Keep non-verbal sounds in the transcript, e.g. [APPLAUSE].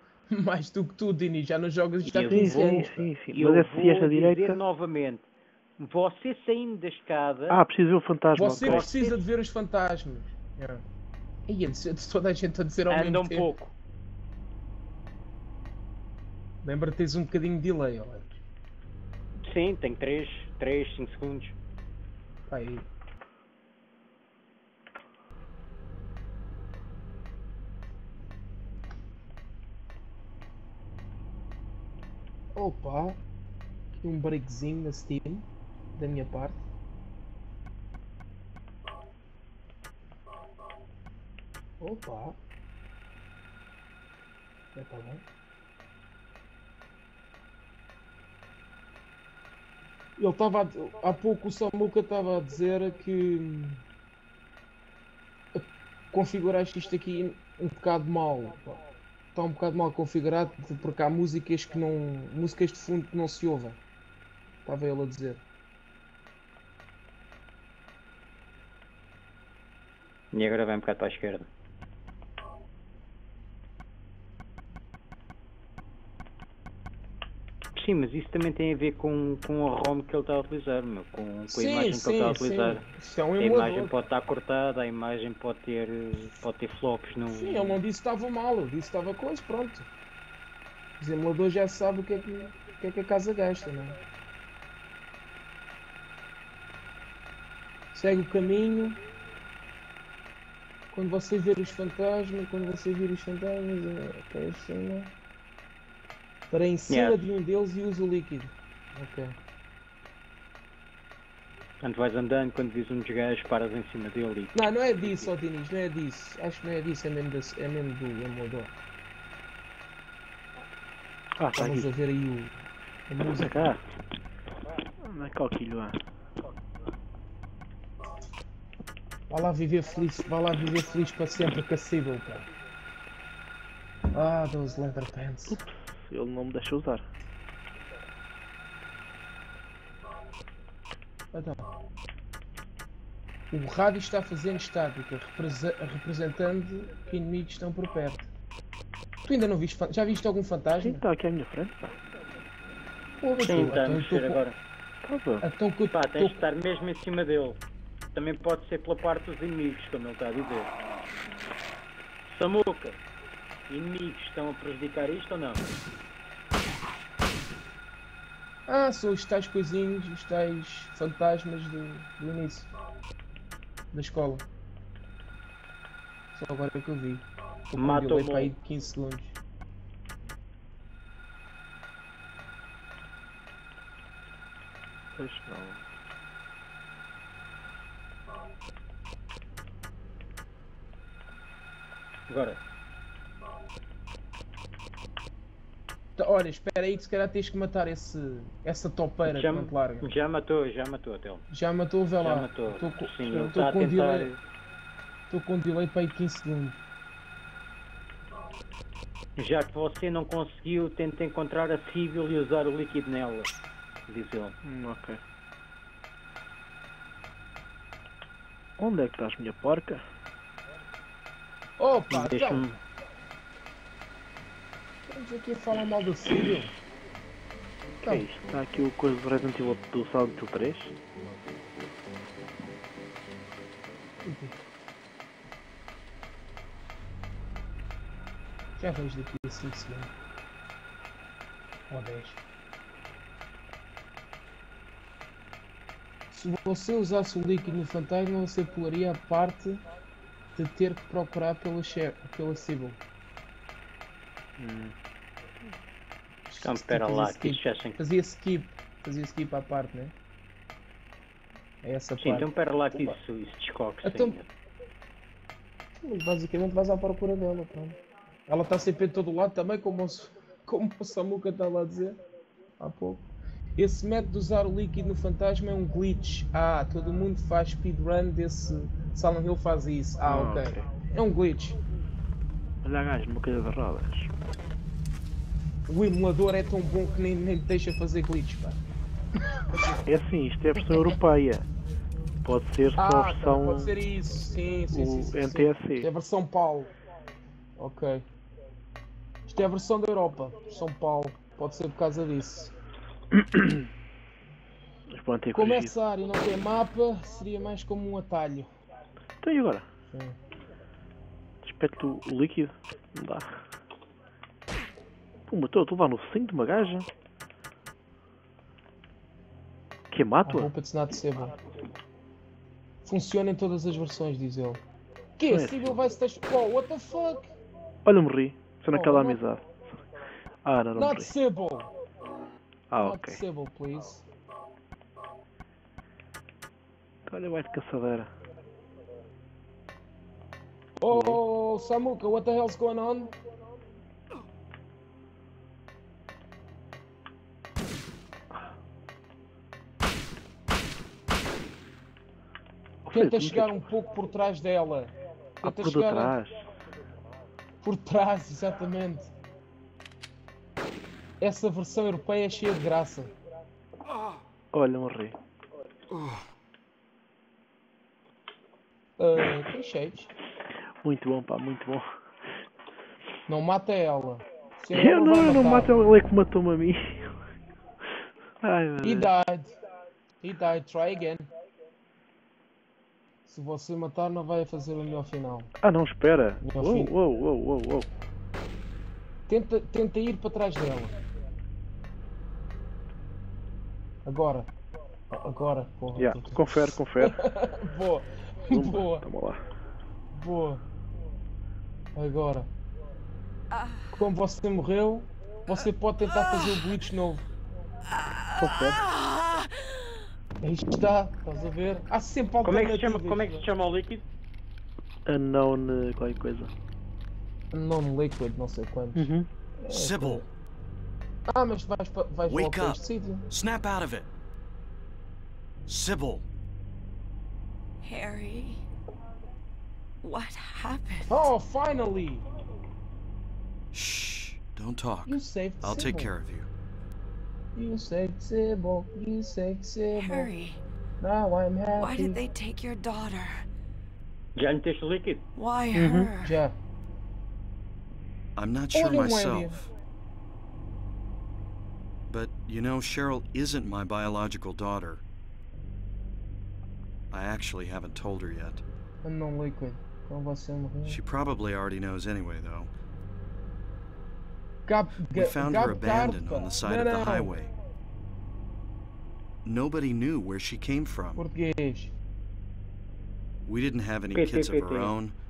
[LAUGHS] Mais do que tu, Dini, já não jogas isto há Eu Sim, 15 vou- sim, sim, sim. E eu Mas é vou dizer direita. novamente. Você saindo da escada. Ah, preciso ver o fantasma. Você ok. precisa de ver os fantasmas. Yeah. E antes de toda a gente a dizer ao anda mesmo um tempo. pouco. Lembra-te tens um bocadinho de delay, olha. Sim, tem 3, 3, 5 segundos. Aí. Opa! Um breakzinho na Steam, da minha parte. Opa! Já tá bom. Ele estava há pouco o Samuca estava a dizer que configuraste isto aqui um bocado mal. Está um bocado mal configurado porque há músicas que não. músicas de fundo que não se ouvem. Estava ele a dizer. E agora vai um bocado para a esquerda. Sim, mas isso também tem a ver com, com a ROM que ele está a utilizar, meu, com, com a Sim, imagem que sim, ele está a utilizar. É um A imagem pode estar cortada, a imagem pode ter, pode ter flops no. Sim, ele não disse que estava mal, ele disse que estava coisa, pronto. Os emuladores já sabem o que é que, o que, é que a casa gasta, não é? Segue o caminho. Quando você ver os fantasmas, quando você vir os fantasmas, é, para cima. Para em cima Yeah. de um deles e usa o líquido. Ok. Quando vais andando, quando vis um dos gajos, paras em cima dele Não, não é disso, ó Diniz, não é disso. Acho que não é disso, é mesmo, desse- é mesmo do emulador. Ah, está Vamos aqui. a ver aí o, a música. cá. Anda cá o quilho lá. Vá lá viver feliz, vá lá viver feliz para sempre com a Sybil, pá. Ah, those leather pants. Ele não me deixa usar. Então. O rádio está fazendo estática, represe- representando que inimigos estão por perto. Tu ainda não viste, já viste algum Sim, fantasma? está aqui à minha frente, pá. Porra, Sim, está a então, mexer tô com- agora. Então que Pá, tô- tens de estar mesmo em cima dele. Também pode ser pela parte dos inimigos, como ele está a dizer. Samuca, inimigos estão a prejudicar isto ou não? Ah, são os tais coisinhos, os tais fantasmas do, do início da escola. Só agora é que eu vi. O para aí monstro. 15 segundos. Pois não. Agora, Tá, Olha, espera aí que se calhar tens que matar esse, essa topeira já, que larga. já matou, já matou até. Já matou, vê Já lá. matou. Estou com, Sim, está a com tentar. delay, tô com delay para aí de 15 segundos. Já que você não conseguiu, tente encontrar a Civil e usar o líquido nela. Diz ele. Hum, ok. Onde é que estás, minha porca? Opa, então, Deixa-me. Estamos aqui a falar mal da Sírio. O que é isto? Está aqui o coisa do Resident Evil do Silent Hill 3? Já vejo daqui a 5 segundos. Ou 10. Se você usasse o líquido no fantasma, você pularia a parte de ter que procurar pela, pela Sybil. Hum. Então, espera lá, que skip. já sem. Fazia skip. Fazia skip à parte, né? É essa Sim, parte. então espera lá que isso, isso descoque Então-. Mas Basicamente vais à procura dela, pronto. Ela está sempre em todo lado também, como o, como o Samuka estava a dizer há pouco. Esse método de usar o líquido no fantasma é um glitch. Ah, todo mundo faz speedrun desse. Silent Hill faz isso. Ah, Ah, ok. É um glitch. Olha gajo numa cadeira de rodas. O emulador é tão bom que nem, nem deixa fazer glitch, pá. É assim, isto é a versão europeia. Pode ser só a Ah, versão. então pode ser isso. Sim, sim, o sim. sim, sim. NTSC. Isto é a versão Paulo. Ok. Isto é a versão da Europa. São Paulo. Pode ser por causa disso. [COUGHS] Mas pronto, que Como essa área não tem mapa, seria mais como um atalho. Então e agora? Sim. O líquido? Não dá. Puma, estou a levar no cinto de uma gaja? Que I mato-a? hope it's not Sybil. Funciona em todas as versões, diz ele. Que? É Sybil vai se deixar. Oh, what the fuck? Olha, morri. Só naquela Oh, amizade. Ah, não, não Not morri. Sybil! Ah, Not ok. Please. Olha, vai de caçadeira. Oh, Samuka, what the hell's going on? Tenta chegar um pouco por trás dela. Ah, Tenta por chegar detrás. por trás, exatamente. Essa versão europeia é cheia de graça. Olha, morri. Ah, tem cheios. Muito bom, pá, muito bom. Não mata ela. Se Eu ela não, eu não mato ele é que matou-me a mim. [LAUGHS] Ai, meu He died. He died. Try again. Se você matar, não vai fazer o melhor final. Ah, não, espera. Uou, uou, uou, uou, uou. Tenta, tenta ir para trás dela. Agora. Agora, porra. Yeah, confere, confere. [LAUGHS] Boa. Zumba, Boa. Toma lá. Boa. Agora. Como você morreu, você pode tentar fazer o glitch novo. Confere. Aí está, estás a ver? Há sempre Como é que se chama, alternativas, como é que se chama o líquido? Unknown, eh, qualquer coisa. Non-liquid, não sei quantos. Uhum. Sybil, Ah, mas vais, pa- vais Wake logo para up. este sítio. snap out of it. Sybil, Harry. What happened? Oh, finally! shh, don't talk. You saved I'll take Sybil. care of you. You saved Sybil. You saved Sybil. Harry, Now I'm happy. why did they take your daughter? Já meteste o líquido? Why Mhm. her? Já. I'm not sure Olha, Wendy. myself. But, you know, Cheryl isn't my biological daughter. I actually haven't told her yet. A non-liquid. Então você. She probably already knows anyway, though. Gab, We ga- found her abandoned Carpa. on the side não, of the não. highway. Nobody knew where she came from. Português. We didn't have any PT, kids of our own.